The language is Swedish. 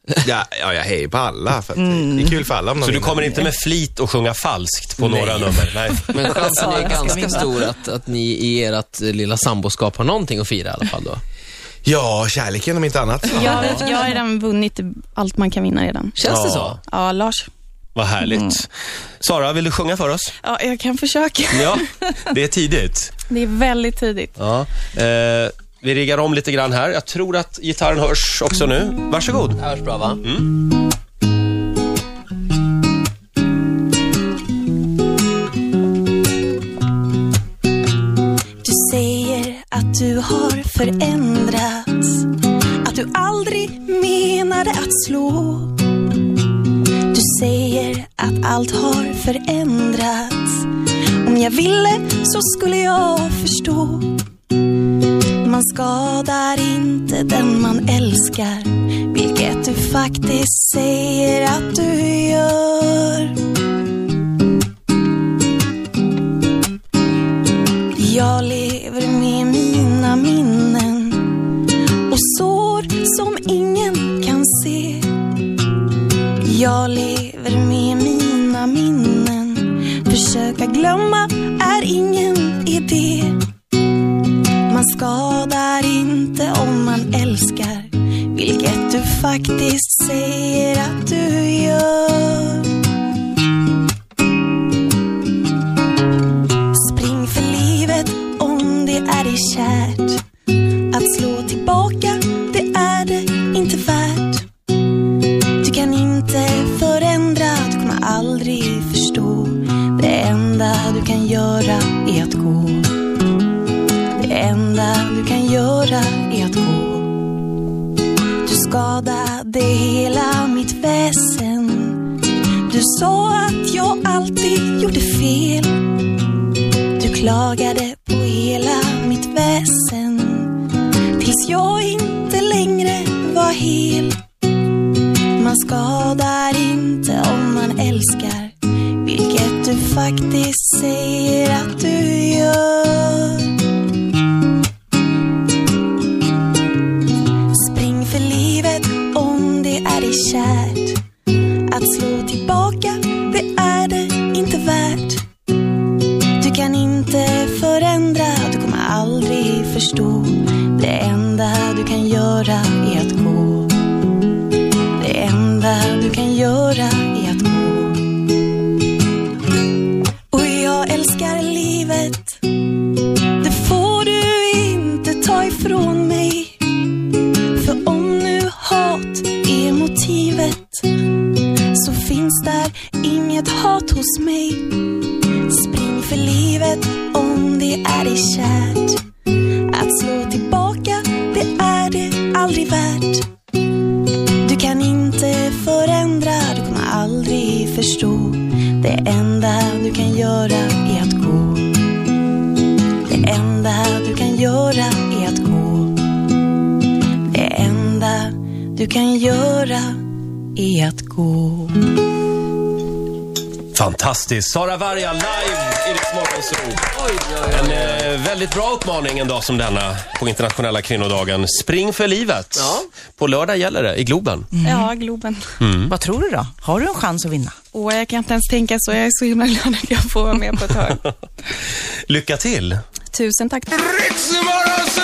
Ja, ja jag hejar på alla. För att Det är kul för alla om de Så du vinner. kommer inte med flit och sjunga falskt på några nummer? Nej. Men chansen Sara är ska ganska vinna. stor att, att ni i ert eh, lilla samboskap har någonting att fira i alla fall då. Ja, kärleken om inte annat. Jag, jag har redan vunnit allt man kan vinna redan. Känns det Ja. så? Ja, Lars. Vad härligt. Sara, vill du sjunga för oss? Ja, jag kan försöka. Ja, det är tidigt. Det är väldigt tidigt. Ja. Eh, vi riggar om lite grann här. Jag tror att gitarren hörs också nu. Varsågod. Mm. Det hörs bra, va? Du säger att du har förändrats. Att du aldrig menade att slå. Du säger att allt har förändrats. Om jag ville så skulle jag förstå. Man skadar inte den man älskar. Vilket du faktiskt säger att du gör. Jag lever med mina minnen och sår som ingen kan se. Jag lever med mina minnen. Försöka glömma är ingen idé. Man skadar inte om man älskar, vilket du faktiskt säger att du gör. Spring för livet om det är dig kärt. Att slå tillbaka, det är det inte värt. Du kan inte förändra, du kommer aldrig förstå. Det enda du kan göra är att gå. Det enda du kan göra är att gå. Du skadade hela mitt väsen. Du sa att jag alltid gjorde fel. Du klagade på hela mitt väsen Tills jag inte längre var hel Man skadar inte om man älskar Vilket du faktiskt säger att du gör Spring för livet om det är dig kärt Att slå tillbaka, det är det inte värt du kan inte förändra, du kommer aldrig förstå. Det enda du kan göra är att gå. Det enda du kan göra är att gå. Och jag älskar livet. Det får du inte ta ifrån mig. För om nu hat är motivet så finns där inget hat hos mig. Spring för livet om det är dig kärt. Att slå tillbaka, det är det aldrig värt. Du kan inte förändra, du kommer aldrig förstå. Det enda du kan göra är att gå. Det enda du kan göra är att gå. Det enda du kan göra är att gå. Fantastiskt. Sara Varga live i Rix Morgon Zoo. En eh, väldigt bra uppmaning en dag som denna på internationella kvinnodagen. Spring för livet. På lördag gäller det i Globen. Mm. Ja, Globen. Vad tror du då? Har du en chans att vinna? Åh, jag kan inte ens tänka så. Jag är så himla glad att jag får vara med på ett hörn. Lycka till. Tusen tack. Riksmorgon